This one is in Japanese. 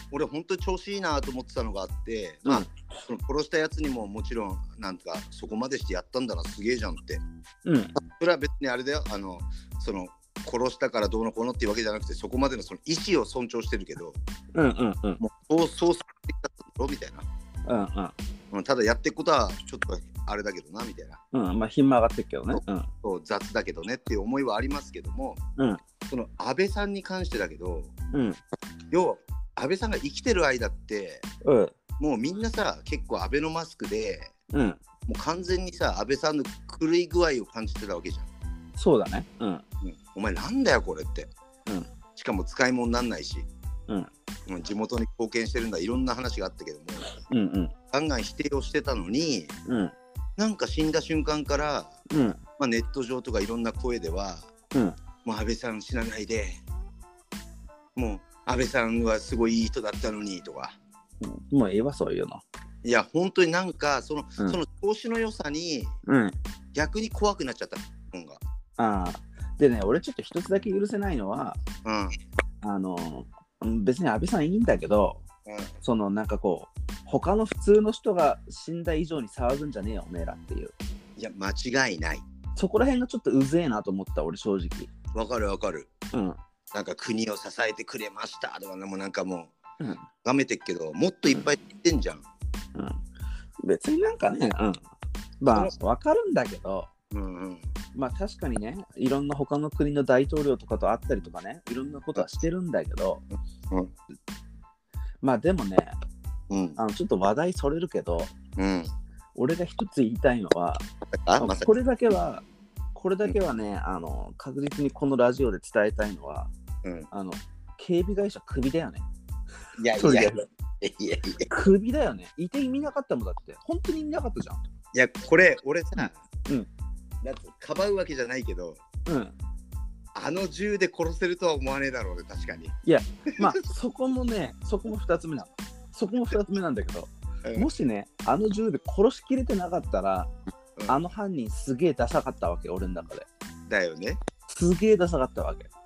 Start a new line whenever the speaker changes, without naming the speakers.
俺、本当に調子いいなと思ってたのがあって、まあ、その殺したやつにももちろん、なんか、そこまでしてやったんだな、すげえじゃんって。
うん、
それは別にあれだよ、あの、その、殺したからどうのこうのっていうわけじゃなくて、そこまでのその意思を尊重してるけど、
うん、うん、うん。
もう、そう、そうされてきたんだろみたいな。
うんうん。
うんただやっていくことはちょっとあれだけどなみたいな
うん、まあ、品も上がってるけどね。うん。
そう雑だけどねっていう思いはありますけども、
うん
その安倍さんに関してだけど
うん。
要は安倍さんが生きてる間って
うん。
もうみんなさ結構アベノマスクで
うん。
もう完全にさ安倍さんの狂い具合を感じてたわけじゃん、
そうだね。うん。
うんお前なんだよこれって、
うん
しかも使い物になんないし、
うん
うん地元に貢献してるんだいろんな話があったけども
うんうん。
ガンガン否定をしてたのに
うん。
なんか死んだ瞬間から、
うん。
まあ、ネット上とかいろんな声では、
うん
もう安倍さん死なないでもう安倍さんはすごいいい人だったのにとか
うんもうええわ、そういうの。
いや本当になんかその,、
うん
その調子の良さに
うん。
逆に怖くなっちゃった本が。
ああ。でね、俺ちょっと一つだけ許せないのは、
うん
あの、うん別に安倍さんいいんだけど、
うん
そのなんかこう、他の普通の人が死んだ以上に騒ぐんじゃねえよ、おめえらっていう。
いや、間違いない。
そこら辺がちょっとうぜえなと思った、俺正直。
わかるわかる。
うん。
なんか国を支えてくれましたとかね、もうなんかもう、
うん。
がめてっけど、もっといっぱい言ってんじゃん。
うん。別になんかね、うん。まあ、わかるんだけど、
うんうん。
まあ確かにね、いろんな他の国の大統領とかと会ったりとかね、いろんなことはしてるんだけど、
うん
まあでもね、
うん。
あのちょっと話題それるけど、
うん。
俺が一つ言いたいのは、
あ、まさ
これだけは、これだけはね、あの確実にこのラジオで伝えたいのは、
うん
あの警備会社、クビだよね。
いやい
そ
や
れ
いや
で
いやいや。
クビだよね。いてみなかったもんだって、本当に見なかったじゃ
いや、これ、俺さ、
うん。
なんか、かばうわけじゃないけど、
ん。うん。
あの銃で殺せるとは思わねえだろうね、確かに。
まあ、そこもね、そこも2つ目なの。そこも2つ目なんだけど、
うん
もしね、あの銃で殺しきれてなかったら、
うん
あの犯人すげえダサかったわけ、俺の中で。
だよね。
すげえダサかったわけ。